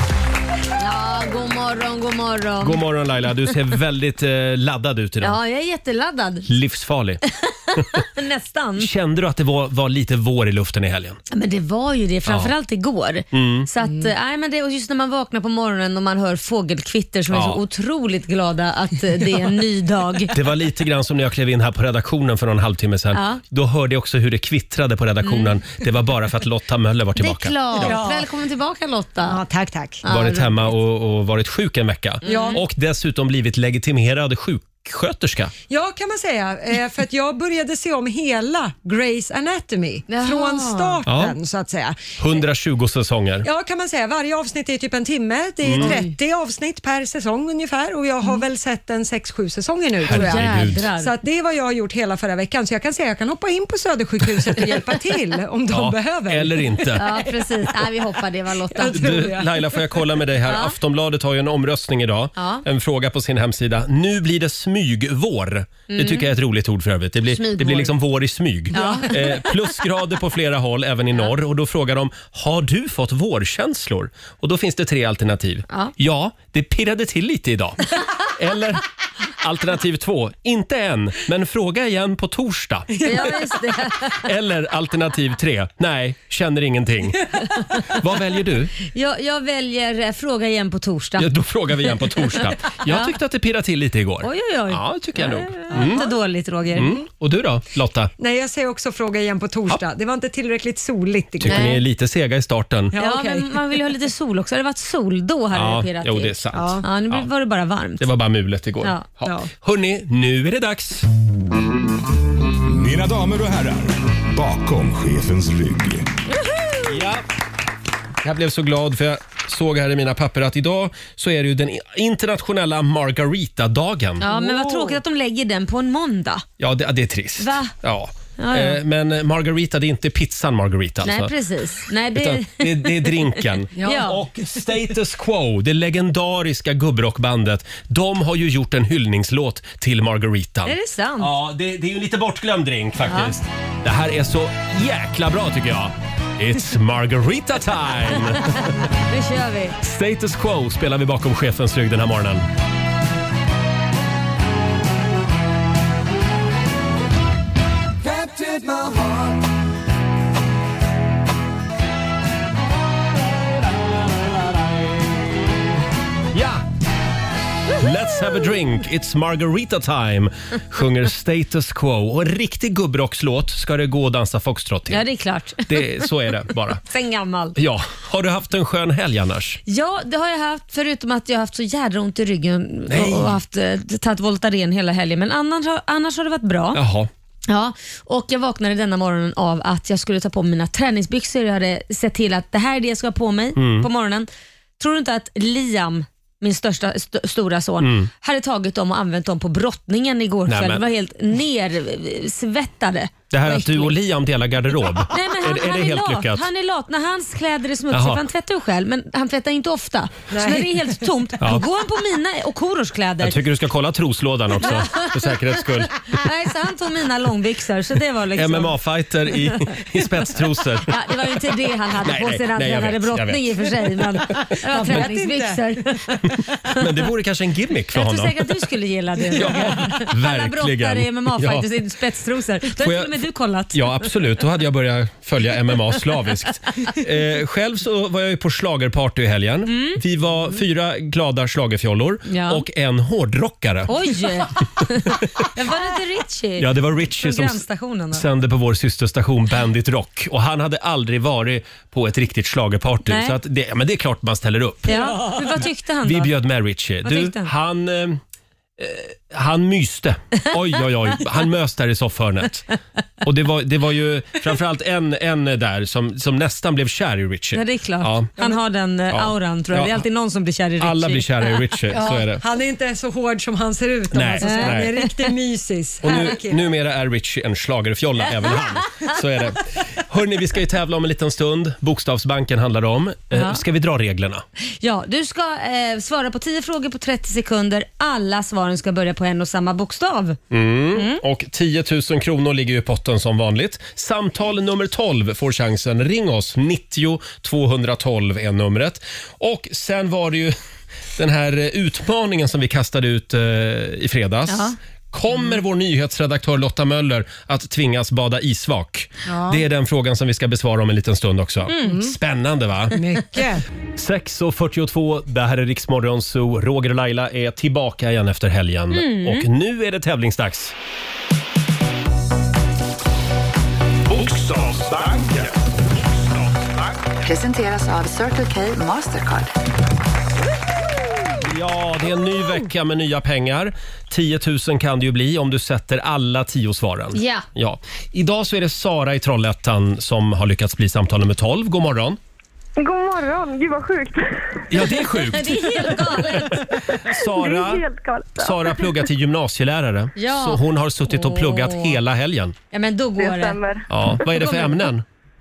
Ja, god morgon, god morgon. God morgon Laila, du ser väldigt eh, laddad ut idag. ja, jag är jätteladdad. Livsfarlig. Nästan. Kände du att det var, var lite vår i luften i helgen? Men det var ju det, framförallt Mm. igår. Så att, eh, nej, men det, och just när man vaknar på morgonen och man hör fågelkvitter som är Ja. så otroligt glada att eh, det är en ny dag. Det var lite grann som när jag klev in här på redaktionen för någon halvtimme sedan. Ja. Mm. Då hörde jag också hur det kvittrade på redaktionen. Det var bara för att Lotta Möller var Det är tillbaka. klart. Ja. Välkommen tillbaka Lotta. Ja, tack, tack. Ja, Varit roligt. hemma och, och varit sjuk en vecka. Ja. Och dessutom blivit legitimerad sjuksköterska. Ja, kan man säga. Eh, För att jag började se om hela Grey's Anatomy Jaha. från starten Ja. så att säga. 120 säsonger. Ja, kan man säga. Varje avsnitt är typ en timme. Det är Mm. 30 avsnitt per säsong ungefär och jag har väl sett en 6-7 säsonger nu tror jag. Herregud. Jädrar. Så att det är vad jag har gjort hela förra veckan. Så jag kan säga att jag kan hoppa in på Södersjukhuset och hjälpa till om de Ja, behöver. Eller inte. Ja, precis. Nej, vi hoppar det var Lotta. Jag tror- Du, Laila, får jag kolla med dig här? Aftonbladet har ju en omröstning idag. Ja. En fråga på sin hemsida. Nu blir det smygvår. Det tycker jag är ett roligt ord för övrigt. Det blir, det blir Smygvår. liksom vår i smyg. Eh, plusgrader på flera håll, även i norr. Och då frågar de, har du fått vårkänslor? Och då finns det tre alternativ. Ja. det pirrade till lite idag. Eller alternativ två, inte än, men fråga igen på torsdag. Ja, just det. Eller alternativ tre, nej, känner ingenting. Vad väljer du? Jag, jag väljer eh, fråga igen på torsdag. Ja, då frågar vi igen på torsdag. Jag tyckte att det pirrade till lite igår. Oj, oj, oj. Ja, det tycker jag nog. Ja, Inte dåligt Roger. Mm. Och du då, Lotta? Nej, jag säger också fråga igen på torsdag. Det var inte tillräckligt soligt igår. Tycker ni är lite sega i starten? Ja, Ja, okej. men man vill ju ha lite sol också. Hade det varit sol då hade det pirrat jo, till. det är sant. Ja. Ja, nu var det bara varmt. Det var bara mulet igår. Ja. Ja. Hörni, nu är det dags. Mina damer och herrar, bakom chefens rygg. Ja. Jag blev så glad för jag såg här i mina papper att idag så är det ju den internationella Margarita-dagen. Ja, Ja, men vad tråkigt att de lägger den på en måndag. det, det är trist. Va? Ja. Ja, ja. Eh, Men Margarita, det är inte pizzan Margarita alltså. Nej, precis. Nej, Utan det... det, det är drinken. Ja. Och Status Quo, det legendariska gubbrockbandet, de har ju gjort en hyllningslåt till Margarita. Är det sant? Ja, det, det är ju lite bortglömd drink faktiskt. Det här är så jäkla bra tycker jag. It's Margarita time! Nu kör vi. Status Quo spelar vi bakom chefens rygg den här morgonen. Ja! Let's have a drink, it's margarita time, sjunger Status Quo. Och en riktig gubbrockslåt ska det gå att dansa foxtrot till. Ja, det är klart. det, så är det bara. Sen gammal. Ja, har du haft en skön helg annars? Ja, det har jag haft förutom att jag har haft så jädra ont i ryggen Nej. och, och haft, eh, tagit Voltaren hela helgen. Men annan, har- annars har det varit bra. Jaha. Ja, och jag vaknade denna morgonen av att jag skulle ta på mig mina träningsbyxor. Jag hade sett till att det här är det jag ska ha på mig Mm. på morgonen. Tror du inte att Liam, min största st- stora son, Mm. hade tagit dem och använt dem på brottningen igår Nej, kväll? men- De var helt nersvettade. Det här att du och Liam delar garderob, Nej, men han, är, är han det helt lat. lyckat? Han är lat. När hans kläder är smutsiga, Jaha. för han tvättar ju själv, men han tvättar inte ofta. Nej. Så när det är helt tomt, Ja. då går han på mina och Korosh kläder. Jag tycker du ska kolla troslådan också för säkerhets skull. Nej, så han tog mina långbyxor, så det var liksom... MMA-fighter i, i spetstrosor. Ja, det var ju inte det han hade Nej, på nej, sig när han nej, jag tränade vet, jag brottning i och för sig. Men det var Man vet träningsbyxor. Men det vore kanske en gimmick för Jag tror honom. säkert att du skulle gilla det. Ja, Alla verkligen. brottare i MMA-fighters Ja. i spetstrosor. Då har Får jag- till och med du kollat. Ja, absolut. Då hade jag börjat följa MMA slaviskt. Eh, själv så var jag ju på schlagerparty i helgen. Vi var fyra glada schlagerfjollor Mm. Ja. och en hårdrockare. Oj! Men var det inte Richie? Ja, det var Richie som Programstationen. va? sände på vår systerstation Bandit Rock. Och han hade aldrig varit på ett riktigt schlagerparty. Nej. Så att det, ja, men det är klart man ställer upp. Ja. Men vad tyckte han då? Vi bjöd med Richie. Vad Du, tyckte han, eh, eh, han myste. Oj, oj, oj. Han mös där i soffhörnet. Och det var, det var ju framförallt en, en där som, som nästan blev kär i Richie. Ja, det är klart. Ja. Han har den eh, Ja. auran tror jag. Det är Ja. alltid någon som blir kär i Richie. Alla blir kära i Richie, så är det. Han är inte så hård som han ser ut. Om Nej, man ska säga. Han nej. är en riktig mysis. Och nu, Härlig kille. numera är Richie en schlagerfjolla, även han. Så är det. Hörni, vi ska ju tävla om en liten stund. Bokstavsbanken handlar det om. Eh, Ja. Ska vi dra reglerna? Ja, du ska eh, svara på 10 frågor på 30 sekunder. Alla svaren ska börja på en och samma bokstav. Mm. Och 10 000 kronor ligger ju i potten som vanligt. Samtal nummer 12 får chansen. Ring oss. 90 212 är numret. Och sen var det ju den här eh, utmaningen som vi kastade ut eh, i fredags. Ja. Kommer vår nyhetsredaktör Lotta Möller att tvingas bada isvak? Ja. Det är den frågan som vi ska besvara om en liten stund också. Mm. Spännande va? Mycket. 6.42, det här är Riksmorgon Zoo. Roger och Laila är tillbaka igen efter helgen. Mm. Och nu är det tävlingsdags. Bokstavsbanken. Presenteras av Circle K Mastercard. Ja, det är en ny vecka med nya pengar. 10 000 kan det ju bli om du sätter alla tio svaren. Ja. ja. Idag så är det Sara i Trollhättan som har lyckats bli samtal nummer 12. God morgon. God morgon, gud vad sjukt. Ja, det är sjukt. Det är helt galet. Sara- Det är helt galet. Sara pluggar till gymnasielärare, Ja. så hon har suttit och pluggat Åh. hela helgen. Ja, men då går det. stämmer. Ja, vad är det för ämnen?